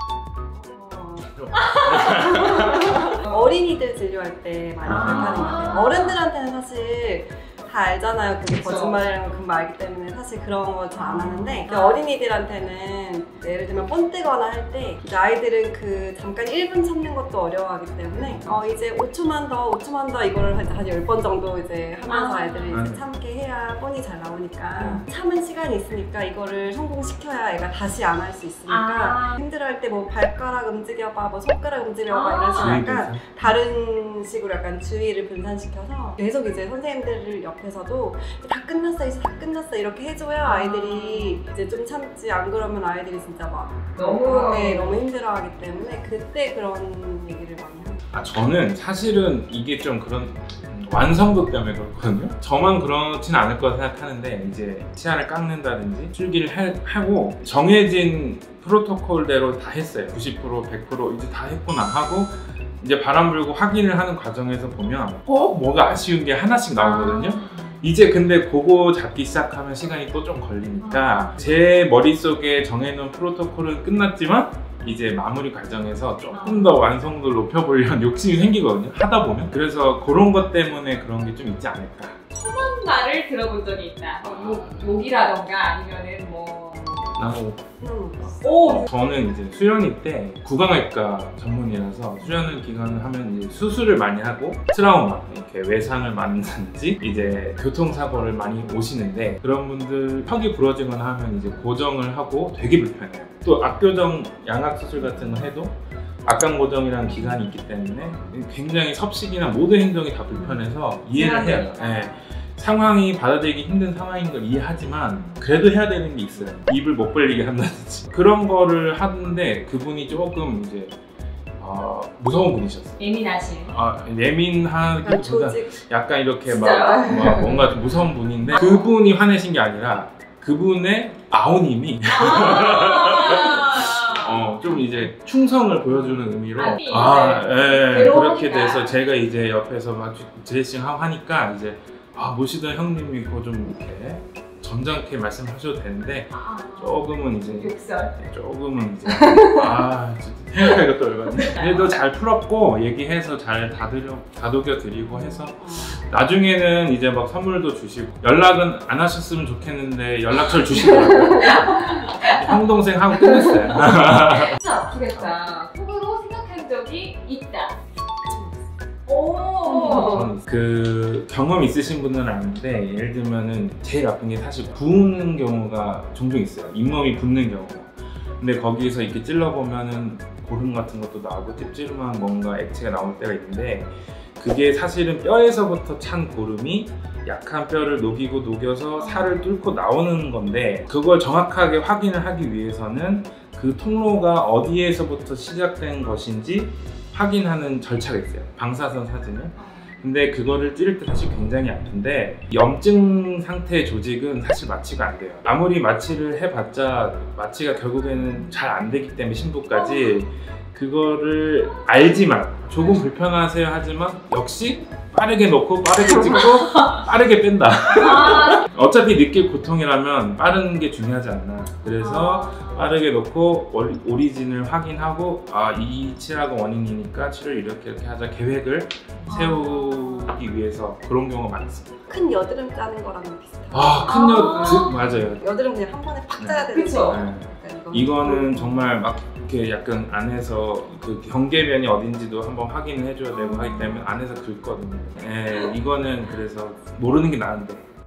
어린이들 진료할 때 많이 아. 불편한 것 같아요 어른들한테는 사실 다 알잖아요 그게. 거짓말이라는 건 금방 알기 때문에 사실 그런 거 잘 안 하는데 그 어린이들한테는 예를 들면 폰 뜨거나 할 때 아이들은 그 잠깐 1분 참는 것도 어려워하기 때문에 어 이제 5초만 더 5초만 더 이거를 한 10번 정도 이제 하면서 아. 아이들이 이제 음. 참게 해야 폰이 잘 나오니까 참은 시간이 있으니까 이거를 성공시켜야 애가 다시 안 할 수 있으니까 아. 힘들어할 때 뭐 발가락 움직여봐 뭐 손가락 움직여봐 아. 이런 식으로 약간? 다른 식으로 약간 주의를 분산시켜서 계속 이제 선생님들 옆 에서도 다 끝났어 이제 다 끝났어 이렇게 해줘야 아. 아이들이 이제 좀 참지 안 그러면 아이들이 진짜 막 너무. 네, 너무 힘들어하기 때문에 그때 그런 얘기를 많이 합니다. 아 저는 사실은 이게 좀 그런 음, 완성도 때문에 그렇거든요. 저만 그렇진 않을 거라 생각하는데 이제 치아를 깎는다든지 줄기를 해- 하고 정해진 프로토콜대로 다 했어요. 90% 100% 이제 다 했구나 하고 이제 바람 불고 확인을 하는 과정에서 보면 꼭 뭐가 아쉬운 게 하나씩 나오거든요. 이제 근데 그거 잡기 시작하면 시간이 또 좀 걸리니까 제 머릿속에 정해놓은 프로토콜은 끝났지만 이제 마무리 과정에서 조금 더 완성도를 높여보려는 욕심이 생기거든요 하다 보면 그래서 그런 것 때문에 그런 게 좀 있지 않을까 험한 말을 들어본 적이 있다. 뭐 욕, 욕이라던가 아니면은 뭐. 음. 오, 저는 이제 수련회 때 구강외과 전문이라서 수련회 기간을 하면 이제 수술을 많이 하고 트라우마 이렇게 외상을 맞는지 이제 교통사고를 많이 오시는데 그런 분들 턱이 부러지거나 하면 이제 고정을 하고 되게 불편해요. 또 악교정 양악 수술 같은 거 해도 악강 고정이라는 기간이 있기 때문에 굉장히 섭식이나 모든 행동이 다 불편해서 이해를 해요. 제한되니까. 예. 상황이 받아들이기 힘든 상황인 걸 이해하지만 그래도 해야 되는 게 있어요. 입을 못 벌리게 한다든지 그런 거를 하는데 그분이 조금 이제 어, 무서운 분이셨어요. 예민하신. 아, 약간 예민하기보다 조직 약간 이렇게 막? 막 뭔가 좀 무서운 분인데 그분이 화내신 게 아니라 그분의 아우님이 아. 어, 좀 이제 충성을 보여주는 의미로 아니, 아, 예, 괴로워하니까. 그렇게 돼서 제가 이제 옆에서 막 드레싱하고 하니까 이제 아, 모시던 형님이 그거 좀 이렇게 점잖게 말씀하셔도 되는데 아. 조금은 이제 욕설. 조금은 이제 아 진짜 또 열받네 그래도 잘 풀었고 얘기해서 잘 다드려, 다독여 드리고 해서 나중에는 이제 막 선물도 주시고 연락은 안 하셨으면 좋겠는데 연락처를 주시더라고요 형 동생 하고 끝냈어요 진짜 아프겠다. 속으로 생각한 적이 있다. 오. 저는 그 경험 있으신 분은 아는데 예를 들면은 제일 아픈 게 사실 부은 경우가 종종 있어요. 잇몸이 붓는 경우가. 근데 거기서 이렇게 찔러보면은 고름 같은 것도 나오고 찝찝한 뭔가 액체가 나올 때가 있는데 그게 사실은 뼈에서부터 찬 고름이 약한 뼈를 녹이고 녹여서 살을 뚫고 나오는 건데 그걸 정확하게 확인을 하기 위해서는 그 통로가 어디에서부터 시작된 것인지 확인하는 절차가 있어요. 방사선 사진을 근데 그거를 찌를 때 사실 굉장히 아픈데 염증 상태의 조직은 사실 마취가 안 돼요. 아무리 마취를 해봤자 마취가 결국에는 잘 안 되기 때문에 신부까지 그거를 알지만 조금 불편하세요 하지만 역시 빠르게 놓고 빠르게 찍고 빠르게 뺀다. 아, 어차피 느낄 고통이라면 빠른 게 중요하지 않나. 그래서 빠르게 놓고 올- 오리진을 확인하고 아 이 치아가 원인이니까 치료를 이렇게 이렇게 하자 계획을 세우기 위해서 그런 경우가 많습니다. 큰 여드름 짜는 거랑 비슷해요. 아큰 여 아. 드 맞아요. 여드름 그냥 한 번에 팍 짜야 되는데 그쵸. 네. 약간 이거. 이거는 정말 막 이렇게 약간 안에서 그 경계면이 어딘지도 한번 확인을 해줘야 되고 하기 때문에 안에서 긁거든요. 예, 이거는 그래서 모르는 게 나은데.